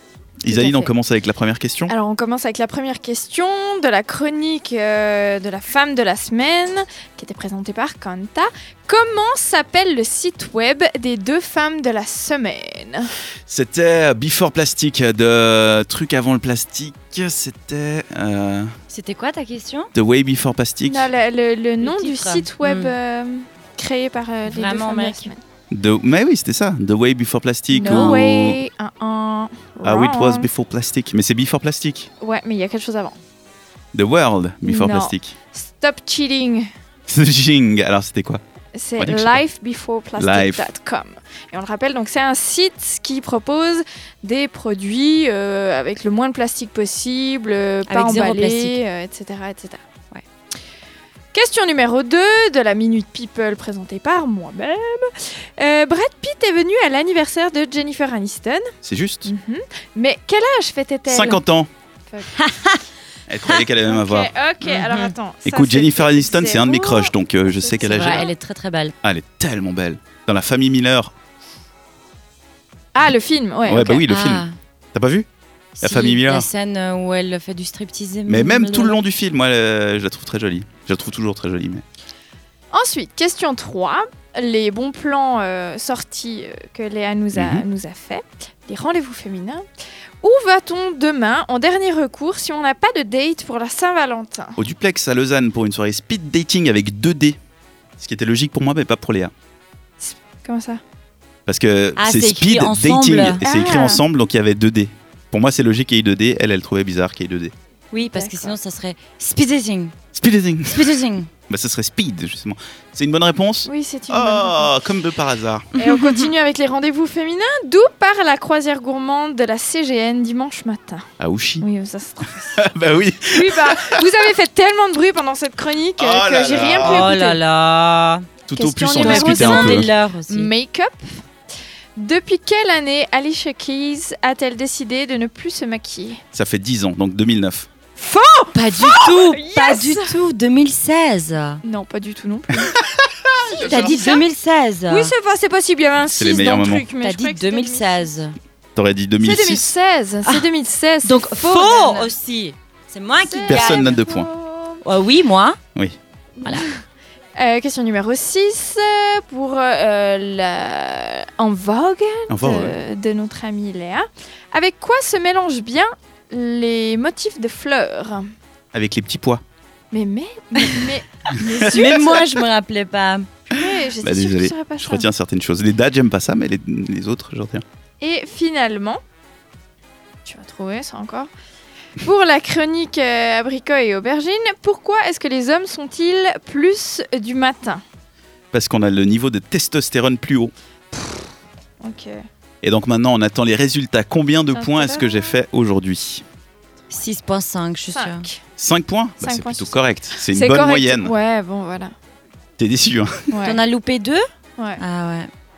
Isaline, fait. on commence avec la première question. Alors on commence avec la première question de la chronique euh, de la femme de la semaine qui était présentée par Kanta. Comment s'appelle le site web des deux femmes de la semaine C'était euh, Before Plastic de euh, Truc avant le plastique. C'était euh, C'était quoi ta question The Way Before Plastic. Non, le, le- le nom du titre. site web Hmm. euh, créé par euh, les deux Vraiment, femmes de la mec. semaine. The- Mais oui, c'était ça. The Way Before Plastic. No ou- way, un, un, Ah oui, it was wrong. before plastic. Mais c'est before plastic. Ouais, mais il y a quelque chose avant. The world before Non. plastic. Stop cheating. Jing. Alors c'était quoi C'est Ouais, je sais pas. lifebeforeplastic.com. Et on le rappelle, donc c'est un site qui propose des produits euh, avec le moins de plastique possible, euh, pas Avec zéro emballés, plastique. euh, etc. etc. Ouais. Question numéro 2 de la Minute People présentée par moi-même. Euh, Brad Pitt est venu à l'anniversaire de Jennifer Aniston, C'est juste Mhm. mais quel âge fêtait-elle 50 ans. Fuck. Elle croyait qu'elle allait même Ok, avoir. ok, Mhm. alors attends. ça, Écoute, c'est- Jennifer Aniston, c'est un de mes zéro. crushs, donc euh, je sais qu'elle C'est a vrai. géré. elle est très très belle. Ah, elle est tellement belle. Dans la famille Miller. Ah, le film, ouais. Ouais, ok. bah oui, le Ah, film. T'as pas vu La si, famille Miller. La scène où elle fait du striptease. Mmh, Mais même tout le long du film, moi, euh, je la trouve très jolie. Je la trouve toujours très jolie. Mais... Ensuite, question 3. Les bons plans euh, sortis euh, que Léa nous a, Mhm. nous a fait. Les rendez-vous féminins. Où va-t-on demain en dernier recours si on n'a pas de date pour la Saint-Valentin Au duplex à Lausanne pour une soirée speed dating avec 2D. Ce qui était logique pour moi, mais pas pour Léa. Comment ça Parce que Ah, c'est c'est écrit speed dating. ensemble. Et c'est écrit Ah. ensemble, donc il y avait 2D. Pour moi, c'est logique qu'il y ait 2D. Elle, elle trouvait bizarre qu'il y ait 2D. Oui, parce que D'accord. sinon ça serait speed dating. Speed dating. Speed dating. Bah, ce serait speed, justement. C'est une bonne réponse Oui, c'est une Oh, comme de par hasard. bonne réponse. Et on continue avec les rendez-vous féminins, d'où part la croisière gourmande de la CGN dimanche matin. Aouchi. Oui, ça c'est trop bah oui. Oui, bah, vous avez fait tellement de bruit pendant cette chronique euh, Oh que là j'ai là. rien pu Oh écouter. là là. Tout au Question plus, on numéro discutait un cinq. peu. Leurs aussi. Make-up. Depuis quelle année Alicia Keys a-t-elle décidé de ne plus se maquiller Ça fait 10 ans, donc 2009. Pas du tout. Pas Yes. du tout. 2016. Non, pas du tout non plus. T'as dit 2016. oui, c'est pas- c'est possible, il y avait un C'est les 6 meilleurs dans le moments. truc. mais T'as je croyais dit que c'était 2016. T'aurais dit 2000. 2006. C'est 2016, c'est 2016. Donc c'est faux Nana. aussi. C'est moi qui C'est Personne n'a de faux. points. Ouais, oui, moi. Euh, question numéro 6 pour euh, la... En Vogue Enfin, de, ouais. de notre amie Léa. Avec quoi se mélangent bien les motifs de fleurs Avec les petits pois. Mais mais mais mais, mais zut Mais moi, je me rappelais pas. Ouais, j'étais Bah, sûre que désolé, tu saurais pas Je ça. retiens certaines choses. Les dates, j'aime pas ça, mais les, les autres, je retiens. Et finalement, tu vas trouver ça encore. Pour la chronique euh, abricot et aubergine, pourquoi est-ce que les hommes sont-ils plus du matin Parce qu'on a le niveau de testostérone plus haut. Ok. Et donc maintenant, on attend les résultats. Combien de Ah, points c'est est-ce pas que mal. j'ai fait aujourd'hui 6.5, je suis sûre. 5. 5 points Bah, Cinq C'est points plutôt sur correct. C'est une bonne moyenne. Ouais, bon voilà. T'es déçu, hein Ouais. T'en as loupé deux Ouais. Ah ouais.